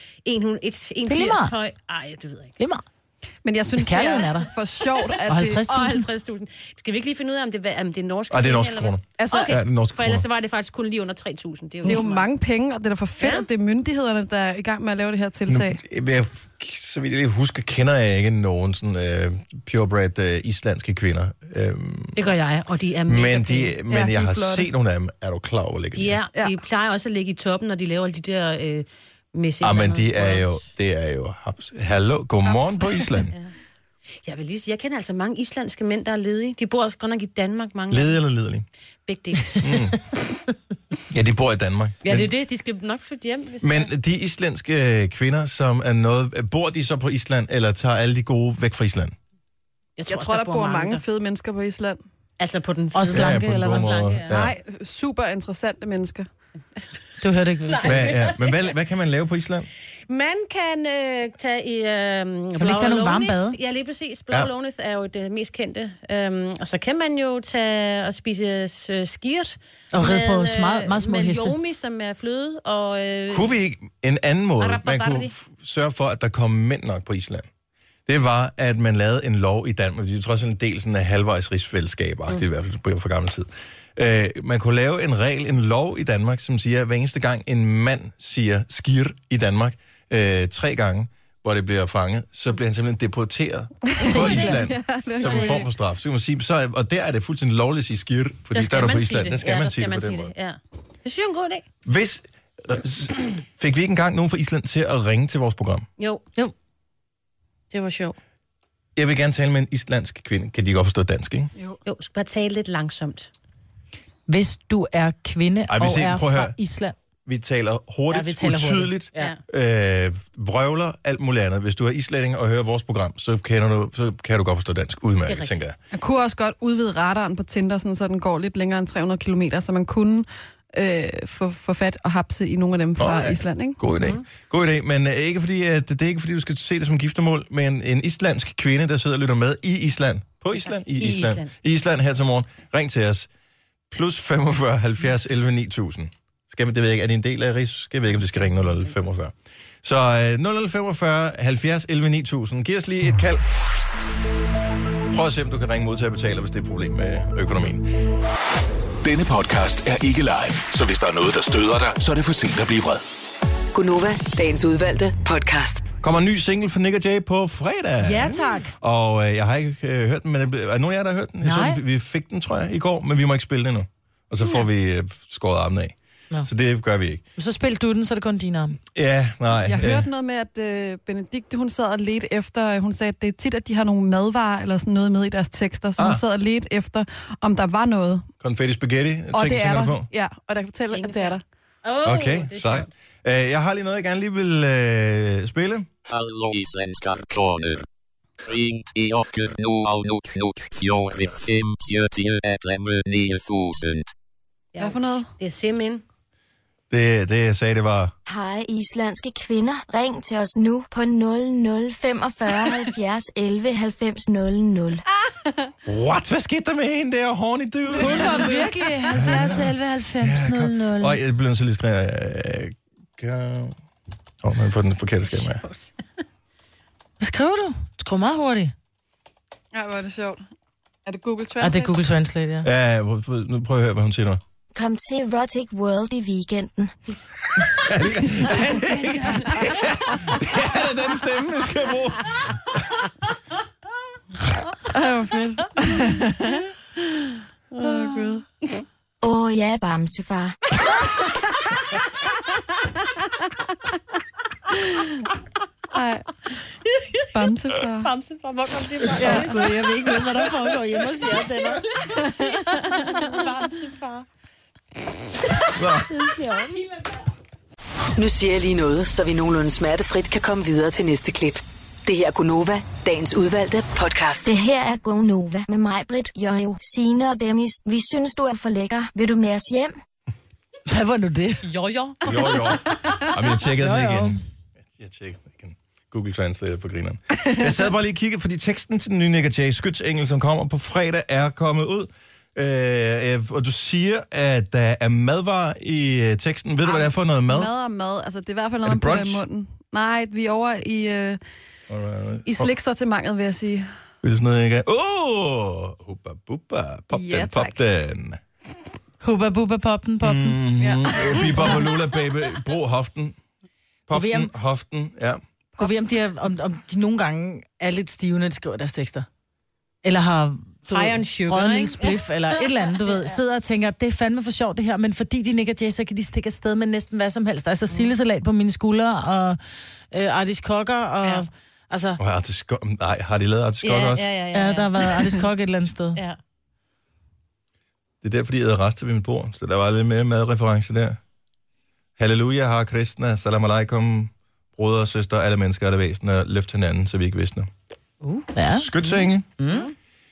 en, hun, et, en Det er lige meget. høj... Ej, det ved jeg ikke. Glimmer. Men jeg synes, det Kærligheden er er der. for sjovt, at Og det... 50.000. Skal vi ikke lige finde ud af, om det, er- om det er norske Ej, det er norske eller hvad? kroner. Altså- okay. Ja, det er norske For ellers kroner. så var det faktisk kun lige under 3.000. Det er jo, Det er jo mange penge, og det er da for fedt, ja. at det er myndighederne, der er i gang med at lave det her tiltag. Nu, jeg, så vidt jeg lige husker, kender jeg ikke nogen sådan, øh, purebred øh, islandske kvinder. Øhm, Det gør jeg, og de er mega men de, pæne. men ja, jeg har set nogle af dem. Er du klar over, hvor lækker de er? Ja, de plejer også at ligge i toppen, når de laver alle de der øh, messe. Ah, men de er jo, det er jo, haps. hallo, godmorgen på Island. Jeg vil lige sige, jeg kender altså mange islandske mænd, der er ledige. De bor godt nok i Danmark, mange af dem. Ledig eller Mm. lidelig? begge dele. Ja, de bor i Danmark. Ja, det er det. De skal nok flytte hjem. Hvis det er. Men de islandske øh, kvinder, som er noget... Bor de så på Island, eller tager alle de gode væk fra Island? Jeg tror, jeg tror der, der bor mange fede mennesker på Island. Altså på den Også slanke, Ja, på den eller gode hvad? måde, ja. Nej, super interessante mennesker. Du hørte ikke, hvad vi Hvad, ja. Men hvad, hvad kan man lave på Island? Man kan øh, tage i... Øh, kan man ikke tage nogle varme bade? Ja, lige præcis. Blå Ja. ja. er jo det mest kendte. Øhm, og så kan man jo tage og spise øh, skirt. Og ride på med, øh, meget- meget små med heste. yomi, som er fløde. Og, øh, Kunne vi ikke en anden måde, man Arababari. kunne f- sørge for, at der kom mænd nok på Island? Det var, at man lavede en lov i Danmark. Det er trods alt en del sådan af halvvejs rigsfællesskaber, mm. det er i hvert fald på- fra gammel tid. Øh, man kunne lave en regel, en lov i Danmark, som siger, at hver eneste gang en mand siger skir i Danmark øh, tre gange, hvor det bliver fanget, så bliver han simpelthen deporteret på Island som en form for straf. Så kan man sige, så, er- og der er det fuldstændig lovligt at sige skir, fordi Der der, skal er du på man sige Island. det. Der skal Ja, man der sige skal det på den man sige måde. det, Ja. Det synes jeg er en god idé. Hvis, s- fik vi ikke engang nogen fra Island til at ringe til vores program? Jo. jo. Det var sjovt. Jeg vil gerne tale med en islandsk kvinde. Kan de godt forstå dansk, ikke? Jo. jo, skal bare tale lidt langsomt. Hvis du er kvinde Ej, vi og ser- er prøv at fra høre. Island. Vi taler hurtigt, Ja, vi taler hurtigt. utydeligt, øh, vrøvler, alt muligt andet. Hvis du er islænding og hører vores program, så, kender du, så kan du godt forstå dansk Det er udmærket, rigtigt. tænker jeg. Man kunne også godt udvide radaren på Tinder, sådan, så den går lidt længere end 300 km, så man kunne øh, få, få fat og hapse i nogle af dem fra Nå, ja. Island. Ikke? God idé. God idé, men øh, ikke fordi, at, det er ikke fordi, du skal se det som giftermål, men en islandsk kvinde, der sidder og lytter med i Island, på Island, i, I Island. Island. i Island her til morgen, ring til os. Plus 45 70 11 9000. Skal man, det ved jeg ikke, er det en del af RIS? Skal jeg ved ikke, om det skal ringe 00 45. Så øh, 00 45 70 11 9000. Giv os lige et kald. Prøv at se, om du kan ringe modtager betaler, hvis det er et problem med økonomien. Denne podcast er ikke live, så hvis der er noget, der støder dig, så er det for sent at blive vred. Gunova, dagens udvalgte podcast. Kommer en ny single fra Nick Jay på fredag. Ja, tak. Og øh, jeg har ikke øh, hørt den, men den blev- er der nogen af jer, der har hørt den? Jeg Nej. Så, den- vi fik den, tror jeg, i går, men vi må ikke spille den endnu. Og så får vi øh, skåret armen af. Nå. Så det gør vi ikke. Så spil du den, så er det kun din arm. Ja, nej. Jeg øh, hørte noget med, at øh, Benedikte, hun sad og ledte efter, øh, hun sagde, at det er tit, at de har nogle madvarer eller sådan noget med i deres tekster, så ah. hun Ah. sad og ledte efter, om der var noget. Confetti spaghetti, tænker, og det er tænker du der. på? Ja, og der kan fortælle, at det er der. Okay, sejt. Øh, jeg har lige noget, jeg gerne lige vil øh, spille. Hallå svenskar koner. Ring till ocker nu av nu knut fjore fem sjötio ett lämre nio tusen. Ja, Hvad for noget? Det er simpelthen. Det, det jeg sagde, det var... Hej islandske kvinder, ring til os nu på 0045 70 11 90 00. Ah, What? Hvad skete der med hende der, horny dude? Hun var virkelig 70 11 90 00. Øj, jeg blev nødt til lige at skrive... øh, kan- Åh, oh, man får den forkerte skærm af. Hvad skriver du? Du skriver meget hurtigt. Ja, hvor er det sjovt. Er det Google Translate? Ja, det er Google Translate, ja. Ja, nu prøv at høre, hvad hun siger nu. Kom til Erotic World i weekenden. det er da den stemme, vi skal bruge. Ej, hvor fedt. Åh, oh, Gud. Åh oh, ja, bamsefar. Ej. Bamsefar. Bamsefar, hvor kom det fra? Ja, altså, jeg ved ikke, hvad der foregår hjemme hos jer, den er. Bamsefar. Nu siger jeg lige noget, så vi nogenlunde smertefrit kan komme videre til næste klip. Det her er Gunova, dagens udvalgte podcast. Det her er GoNova med mig, Britt, Jojo, Signe og Dennis. Vi synes, du er for lækker. Vil du med os hjem? Hvad var nu det? Jo, jo. Jo, jo. Jamen, jeg tjekkede den Jo, ikke jo. igen. Jeg tjekkede den igen. Google Translate på grineren. Jeg sad bare lige og kiggede, fordi teksten til den nye Nick og Jay Skytsengel, som kommer på fredag, er kommet ud. Øh, øh, og du siger, at der er madvarer i øh, teksten. Ved du, hvad det er for noget mad? Mad og mad. Altså, det er i hvert fald Er noget, man det putter i brunch? munden. Nej, vi er over i, øh, i sliksortimentet, vil jeg sige. Vil sådan noget ikke? Åh! Oh, hubba bubba. Pop Ja, den, pop tak. den. Hubba bubba poppen poppen. Mm-hmm. Ja. Bibba og Lula, baby. Brug hoften. Pop den, hoften. Ja. Gå ved, om de, er, om, om de nogle gange er lidt stive, når de skriver deres tekster. Eller har du High on sugar, røget en lille ikke? spliff, eller et eller andet, du ved, sidder og tænker, det er fandme for sjovt det her, men fordi de nikker jazz, så kan de stikke afsted med næsten hvad som helst. Altså sildesalat på mine skuldre, og øh, artiskokker, og... Ja. Altså, Og artiskok. Nej, har de lavet artiskok også? ja, ja, der har været artiskokke et eller andet sted. Ja. Det er derfor, de æder rester ved mit bord, så der var lidt mere madreference der. Halleluja, har kristne, salam alaikum, brødre og søster, alle mennesker og alle væsener, løft hinanden, så vi ikke visner. Uh, ja. Skytsenge. Mm.